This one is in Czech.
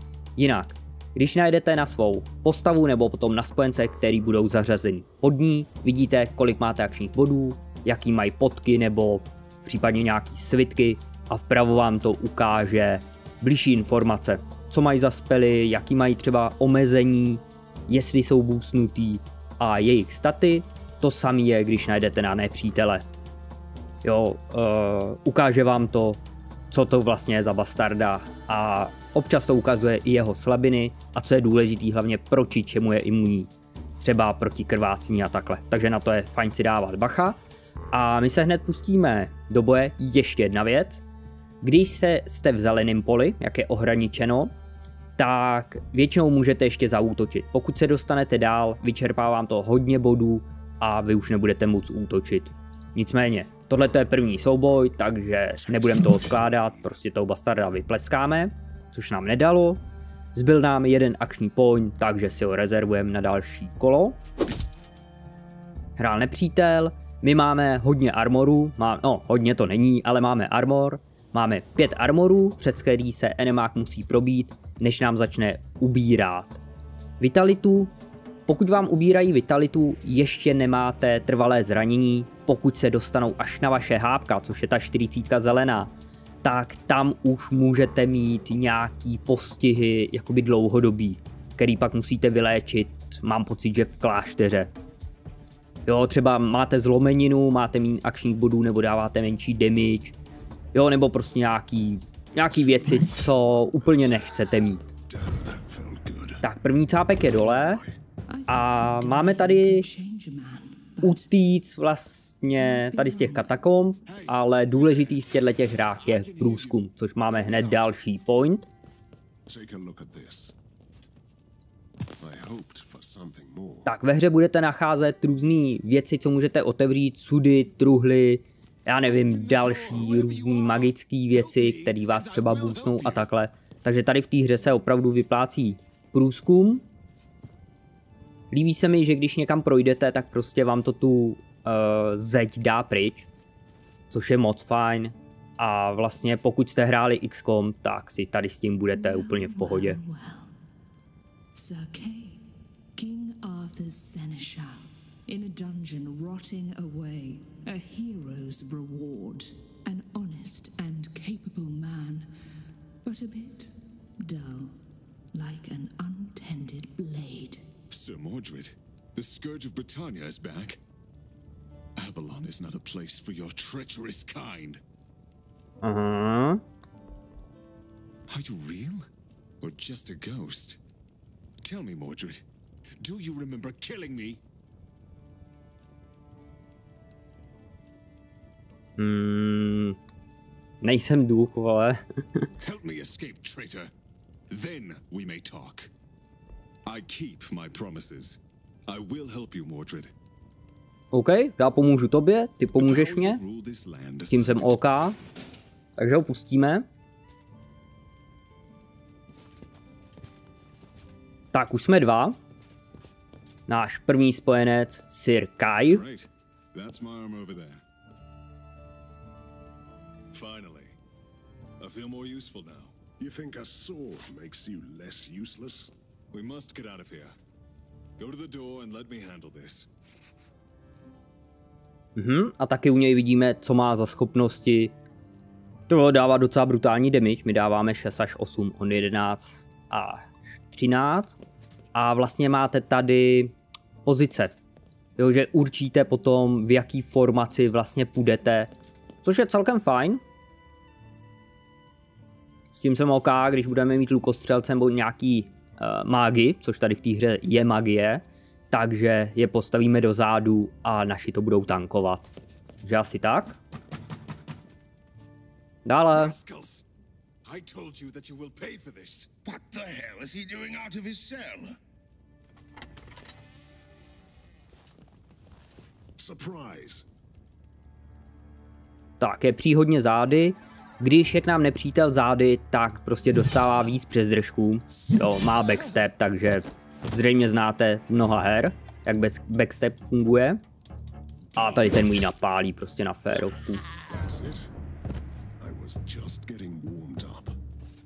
Jinak, když najdete na svou postavu nebo potom na spojence, který budou zařazeni pod ní, vidíte, kolik máte akčních bodů, jaký mají potky nebo případně nějaký svitky a vpravo vám to ukáže blížší informace, co mají za spely, jaký mají třeba omezení, jestli jsou boostnutý a jejich staty. To samé je, když najdete na nepřítele. Jo, uh, ukáže vám to, co to vlastně je za bastarda a občas to ukazuje i jeho slabiny a co je důležitý hlavně proti čemu je imunní. Třeba proti krvácení a takhle. Takže na to je fajn si dávat bacha. A my se hned pustíme do boje ještě jedna věc. Když se jste v zeleném poli, jak je ohraničeno, tak většinou můžete ještě zaútočit. Pokud se dostanete dál, vyčerpá vám to hodně bodů a vy už nebudete moc útočit. Nicméně, tohle je první souboj, takže nebudeme to odkládat, prostě toho bastarda vypleskáme, což nám nedalo. Zbyl nám jeden akční point, takže si ho rezervujeme na další kolo. Hrál nepřítel, my máme hodně armorů, má, no hodně to není, ale máme armor. Máme pět armorů, přes který se enemák musí probít, než nám začne ubírat vitalitu. Pokud vám ubírají vitalitu, ještě nemáte trvalé zranění, pokud se dostanou až na vaše hápka, což je ta 40 zelená, tak tam už můžete mít nějaký postihy jakoby dlouhodobý, který pak musíte vyléčit, mám pocit, že v klášteře. Jo, třeba máte zlomeninu, máte méně akčních bodů nebo dáváte menší damage, jo, nebo prostě nějaký, nějaký věci, co úplně nechcete mít. Tak, první cápek je dole a máme tady man. utíct vlastně tady z těch katakomb, ale důležitý v těchto těch hrách je průzkum, což máme hned další point. Tak ve hře budete nacházet různé věci, co můžete otevřít, sudy, truhly, já nevím, další různé magické věci, které vás třeba boostnou a takhle. Takže tady v té hře se opravdu vyplácí průzkum. Líbí se mi, že když někam projdete, tak prostě vám to tu zeď dá pryč, což je moc fajn. A vlastně pokud jste hráli XCOM, tak si tady s tím budete úplně v pohodě. Kay, father's seneschal, in a dungeon rotting away, a hero's reward. An honest and capable man, but a bit dull, like an untended blade. Sir Mordred, the Scourge of Britannia is back. Avalon is not a place for your treacherous kind. Aha. Are you real? Or just a ghost? Tell me, Mordred, do you remember killing me? Hmm. Nejsem duch, vole. Help me escape, traitor. Then we may talk. I keep my promises. I will help you, Mordred. OK, já pomůžu tobě, ty pomůžeš mě, tím jsem. OK. Takže ho pustíme. Tak, už jsme dva. Náš první spojenec, Sir Kai. Finally. I feel more useful now. You think a sword makes you less useless? We must get out of here. Go to the door and let me handle this. Mhm, a taky u něj vidíme, co má za schopnosti. To dává docela brutální damage, my dáváme 6 až 8, on 11 a 13. A vlastně máte tady pozice. Jo, že určíte potom, v jaký formaci vlastně půjdete, což je celkem fajn. S tím jsem OK, když budeme mít lukostřelce nebo nějaký uh, mágy, což tady v té hře je magie, takže je postavíme do zádu a naši to budou tankovat. Že asi tak? Dále. I told you that you will pay for this. What the hell is he doing out of his cell? Surprise. Tak, je příhodně zády. Když je k nám nepřítel zády, tak prostě dostává víc přes držku. Jo, má backstep, takže zřejmě znáte z mnoha her, jak backstep funguje. A tady ten můj napálí prostě na férovku.